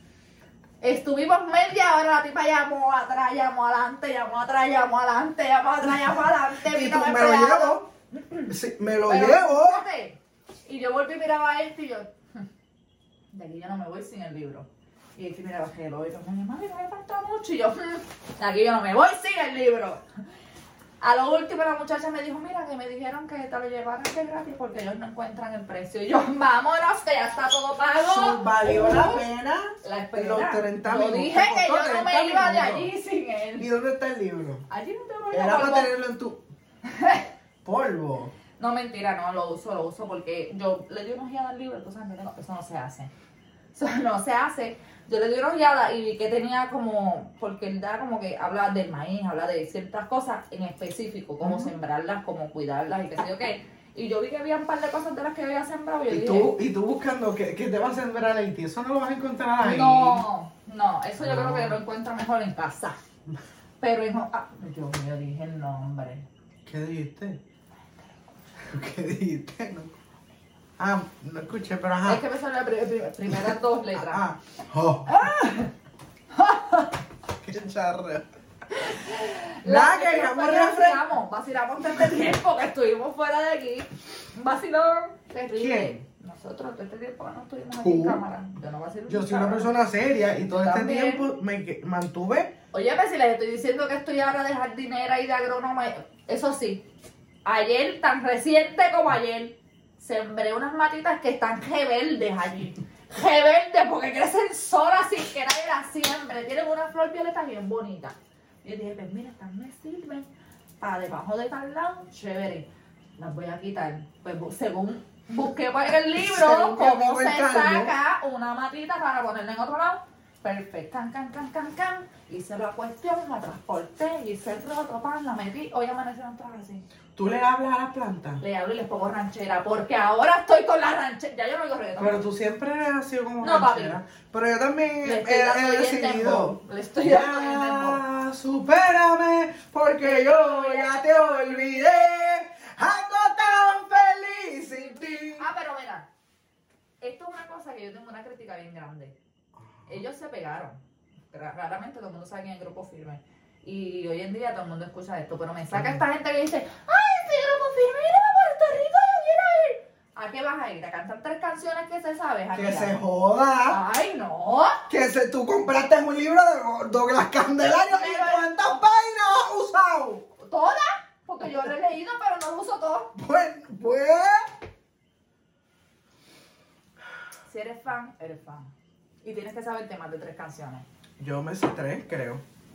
Estuvimos media hora, la tipa llamó atrás, llamó adelante, llamó atrás, llamó adelante, llamó atrás, llamó adelante. Y vino tú, un me lo empleado. llevo. Sí, me lo Pero, llevo. fíjate, Y yo volví y miraba a este y yo, "Hmm, de aquí yo no me voy sin el libro. Y este miraba que lo otro, mi madre, me falta mucho. Y yo, "Hmm, de aquí yo no me voy sin el libro. A lo último la muchacha me dijo, mira, que me dijeron que te lo llevaran de gratis porque ellos no encuentran el precio. Y yo, vámonos, que ya está todo pago. So, Valió la pena. La Los espera. 30 Yo minutos. dije que Costó yo 30 no me iba de minutos. allí sin ¿Y él. dónde está el libro? Allí no te voy a Era para volver. tenerlo en tu polvo. No, mentira, no, lo uso, lo uso porque yo le di una ojeada al libro, entonces mira, no, eso no se hace. Eso no se hace. Yo le di una ojeada y vi que tenía como, porque él da como que habla del maíz, habla de ciertas cosas en específico, como sembrarlas, como cuidarlas y qué sé yo qué. Y yo vi que había un par de cosas de las que yo había sembrado y yo Y dije, tú, y tú buscando que, que te vas a sembrar el tío. Eso no lo vas a encontrar ahí. no, no, eso yo No. creo que lo encuentro mejor en casa. Pero hijo, ah, yo mío, dije el nombre. ¿Qué dijiste? ¿Qué dijiste? No. Ah, no escuché, pero ajá. Es que me salen las pri- pri- primeras dos letras. Ah, oh. ¡Qué charra! La Nada, que queríamos refrescar. vacilamos, vacilamos desde el tiempo que estuvimos fuera de aquí. Un Vacilón terrible. ¿Quién? Nosotros todo este tiempo que no estuvimos aquí Tú. en cámara. Yo no vacilo. Yo en soy una cámara. persona seria y todo este También. tiempo me que- mantuve. Oye, pero si les estoy diciendo que estoy ahora de jardinera y de agrónoma, eso sí, ayer, tan reciente como ayer, sembré unas matitas que están verdes allí. verdes porque crecen solas sin que nadie las siembre. Tienen una flor violeta bien bonita. Y yo dije, pues mira, estas me sirven para debajo de tal lado, chévere. Las voy a quitar. Pues bu- según busqué por el libro Según mi cómo amigo se el calvo. saca una matita para ponerla en otro lado. Perfecto, can, can, can, can, can. Hice la cuestión, la transporté, hice el roto, pan, la metí. Hoy amanecieron todas así. Tú le hablas a las plantas. Le hablo y les pongo ranchera, porque ahora estoy con la ranchera. Ya yo no digo reggaetón. Pero tú siempre has sido como No, papi. ranchera. Pero yo también Le he, estoy dando he bien decidido. dembow. Le estoy dando bien dembow. Ya, supérame, porque yo ya te olvidé. Ando tan feliz sin ti. Ah, pero mira, esto es una cosa que yo tengo una crítica bien grande. Ellos se pegaron. Ra- Raramente todo el mundo sabe quién es el grupo firme. Y hoy en día todo el mundo escucha esto. Pero me saca esta gente que dice, ¡ay, ese grupo firme! ¡Mira a Puerto Rico! ¡Yo quiero ir! ¿A qué vas a ir? ¿A cantar tres canciones que se saben? ¿A Que qué se vas? joda. ¡Ay, no! Que se, tú compraste un libro de Douglas Candelario y Pero- cuántas páginas has usado. ¿Todas? Porque yo lo he leído, pero no lo uso todo. Pues, pues. Si eres fan, eres fan. Y tienes que saber temas de tres canciones. Yo me sé tres, creo.